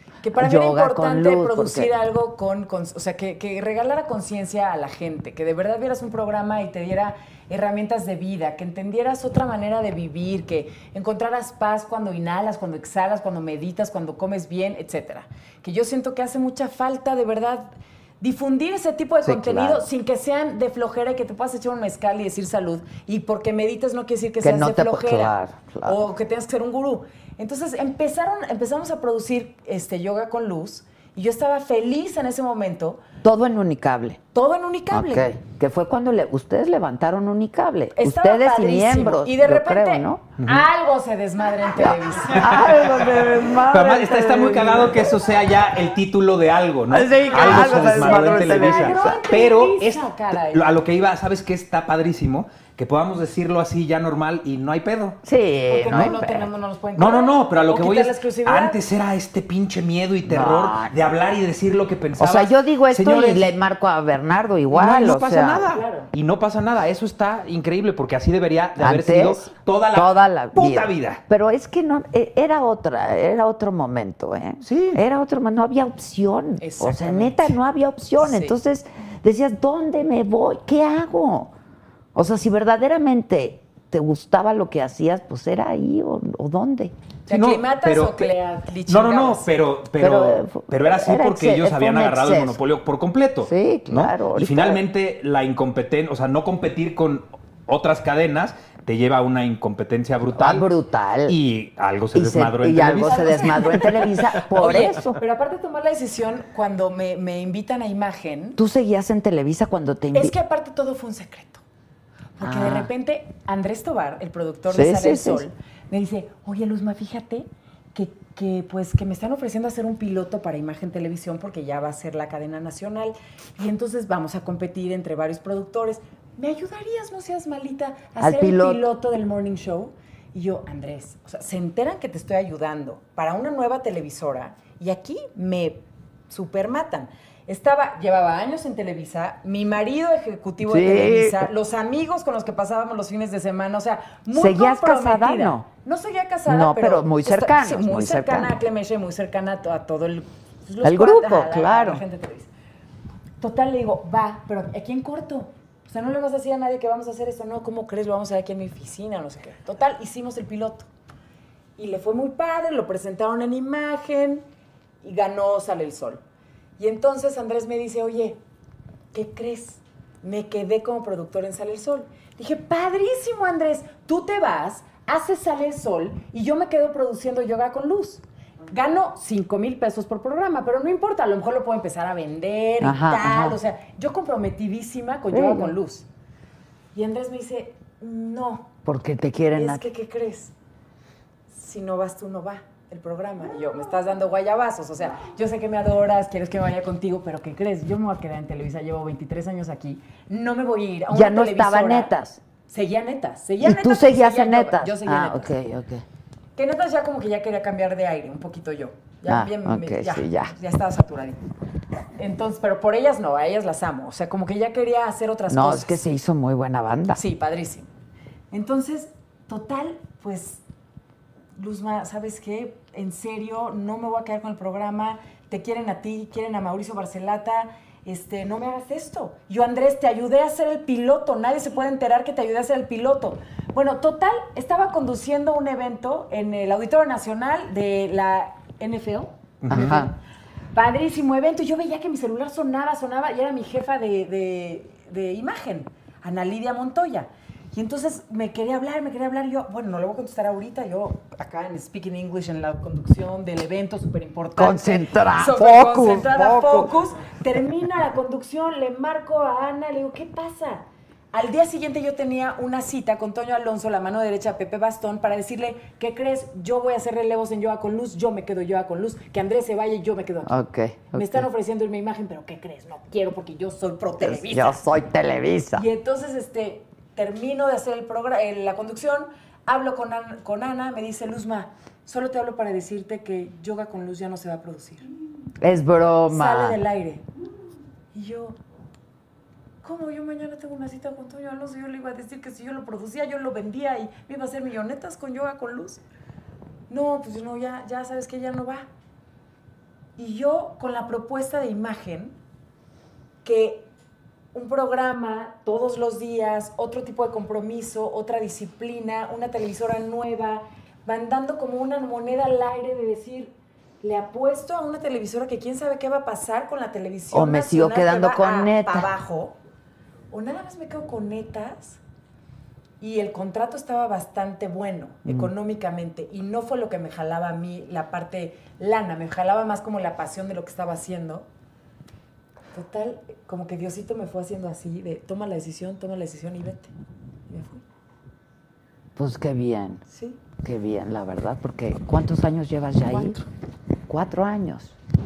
Que para mí Yoga era con importante luz, producir porque- algo con, con- O sea, que, que regalara conciencia a la gente. Que de verdad vieras un programa y te diera herramientas de vida. Que entendieras otra manera de vivir. Que encontraras paz cuando inhalas, cuando exhalas, cuando meditas, cuando comes bien, etcétera. Que yo siento que hace mucha falta, de verdad. Difundir ese tipo de Sí, contenido claro. sin que sean de flojera y que te puedas echar un mezcal y decir salud. Y porque meditas no quiere decir que, Que seas no de te- flojera. claro, claro. O que tengas que ser un gurú. Entonces empezaron, empezamos a producir este yoga con luz y yo estaba feliz en ese momento Todo en unicable. Todo en unicable. Ok. Que fue cuando le- ustedes levantaron unicable. Estaba ustedes y padrísimo. miembros. Y de yo repente creo, ¿no? Ah, algo se desmadra en Televisa. Algo de Pero además está, está muy cagado que eso sea ya el título de algo, ¿no? Sí, que algo se se desmadró desmadró en en Televisa. Televisa. Pero Televisa, es- caray. lo- a lo que iba, ¿sabes qué está padrísimo? Que podamos decirlo así ya normal y no hay pedo. Sí, Porque no, no tenemos, no nos pueden No, no, cobrar. no, pero a lo O que voy quitar la es, exclusividad. antes era este pinche miedo y terror No. de hablar y decir lo que O pensaba. sea, yo digo esto Señores, y le marco a Bernardo no, igual. y no o pasa sea, nada. Y no pasa nada. Eso está increíble porque así debería de haber Antes, sido toda la, puta vida. Pero es que no, e- era otra, era otro momento, ¿eh? Sí. Era otro, mo- no había opción. O sea, Exactamente. neta, no había opción. Sí. Entonces decías, ¿dónde me voy? ¿Qué hago? O sea, si verdaderamente te gustaba lo que hacías, pues era ahí o, o dónde. ¿Te Sí, no, aclimatas pero- o que le No, no, no, pero, Pero, eh, pero, fu- pero, era así era porque exce- ellos fue habían un agarrado el exceso. monopolio por completo. Sí, ¿no? claro, Y ahorita- finalmente la incompetencia, o sea, no competir con otras cadenas te lleva a una incompetencia brutal. Ah, brutal. Y algo se y se- desmadró en y algo Televisa. se desmadró en Televisa por Oye, eso. Pero aparte de tomar la decisión cuando me, me invitan a imagen, Tú seguías en Televisa cuando te invi- es que aparte todo fue un secreto. Porque de Ah. repente Andrés Tobar, el productor Sí, de Sale sí, el sí, Sol, sí. me dice, oye Luzma, fíjate que, que, pues, que me están ofreciendo hacer un piloto para Imagen Televisión porque ya va a ser la cadena nacional y entonces vamos a competir entre varios productores. ¿Me ayudarías, no seas malita, a Al hacer piloto. el piloto del Morning Show? Y yo, Andrés, o sea, se enteran que te estoy ayudando para una nueva televisora y aquí me supermatan. Estaba, llevaba años en Televisa, mi marido ejecutivo Sí. de Televisa, los amigos con los que pasábamos los fines de semana, o sea, muy ¿Seguías comprometida. casada? No. No seguía casada, No, pero, pero muy esta- cercanos, sí, muy muy cercana cercanos. a Clemeche, muy cercana a to- a todo el Al pues, cuates, grupo, a la- a la claro. gente de Televisa. Total, le digo, va, pero aquí en corto. O sea, no le vas a decir a nadie que vamos a hacer esto. No, ¿cómo crees? Lo vamos a hacer aquí en mi oficina, no sé qué. Total, hicimos el piloto. Y le fue muy padre, lo presentaron en imagen y ganó Sale el Sol. Y entonces Andrés me dice, oye, ¿qué crees? Me quedé como productor en Sale el Sol. Dije, padrísimo Andrés, tú te vas, haces Sale el Sol y yo me quedo produciendo yoga con luz. Gano 5 mil pesos por programa, pero no importa, a lo mejor lo puedo empezar a vender y Ajá, tal. ajá. O sea, yo comprometidísima con Sí. yoga con luz. Y Andrés me dice, no, porque te quieren a es que, ¿qué crees? Si no vas tú, no va el programa. Y yo, me estás dando guayabazos. O sea, yo sé que me adoras, quieres que me vaya contigo, pero ¿qué crees? Yo me voy a quedar en Televisa, llevo 23 años aquí. No me voy a ir a una Ya no estaba televisora. netas. Seguía netas. Seguía Y netas. tú seguías seguía en yo. netas. Yo seguía Ah, netas. ok, ok. Que netas ya como que ya quería cambiar de aire, un poquito yo. Ya, Ah, bien, ok, me- ya, sí, ya. ya estaba saturadita. Entonces, pero por ellas no, a ellas las amo. O sea, como que ya quería hacer otras No, cosas. es que se hizo muy buena banda. Sí, padrísimo. Entonces, total, pues, Luzma, ¿sabes qué? En serio, no me voy a quedar con el programa. Te quieren a ti, quieren a Mauricio Barcelata. Este, no me hagas esto. Yo, Andrés, te ayudé a hacer el piloto. Nadie se puede enterar que te ayudé a hacer el piloto. Bueno, total, estaba conduciendo un evento en el Auditorio Nacional de la NFL. Ajá. Padrísimo evento. Yo veía que mi celular sonaba, sonaba, y era mi jefa de, de- de imagen, Ana Lidia Montoya. Y entonces me quería hablar, me quería hablar. y Yo, bueno, no le voy a contestar ahorita. Yo, acá en Speaking English, en la conducción del evento súper importante. Concentrada, focus, Concentrada, focus. focus. Termina la conducción, le marco a Ana, le digo, ¿qué pasa? Al día siguiente yo tenía una cita con Toño Alonso, la mano derecha de Pepe Bastón, para decirle, ¿qué crees? Yo voy a hacer relevos en Yoga con Luz, yo me quedo en Yoga con Luz, que Andrés se vaya y yo me quedo aquí. Ok. ok. Me están ofreciendo irme a imagen, pero ¿qué crees? No quiero porque yo soy pro Es- Televisa. Yo soy Televisa. Y entonces este, termino de hacer el programa, la conducción, hablo con, An- con Ana, me dice, Luzma, solo te hablo para decirte que Yoga con Luz ya no se va a producir. Es broma. Sale del aire. Y yo, ¿cómo? Yo mañana tengo una cita con Toño Alonso. Yo le iba a decir que si yo lo producía, yo lo vendía y me iba a hacer millonetas con yoga con luz. No, pues no, ya, ya sabes que ya no va. Y yo con la propuesta de imagen, que un programa todos los días, otro tipo de compromiso, otra disciplina, una televisora nueva, van dando como una moneda al aire de decir, le apuesto a una televisora que quién sabe qué va a pasar con la televisión. O me sigo nacional que quedando va con a- Neta. pa' abajo. O nada más me quedo con netas. Y el contrato estaba bastante bueno Mm. económicamente y no fue lo que me jalaba a mí la parte lana, me jalaba más como la pasión de lo que estaba haciendo. total, como que Diosito me fue haciendo así, de toma la decisión, toma la decisión y vete. Y me fui. Pues qué bien. Sí. Qué bien, la verdad, porque ¿cuántos años llevas ya ahí? Cuatro. Cuatro años.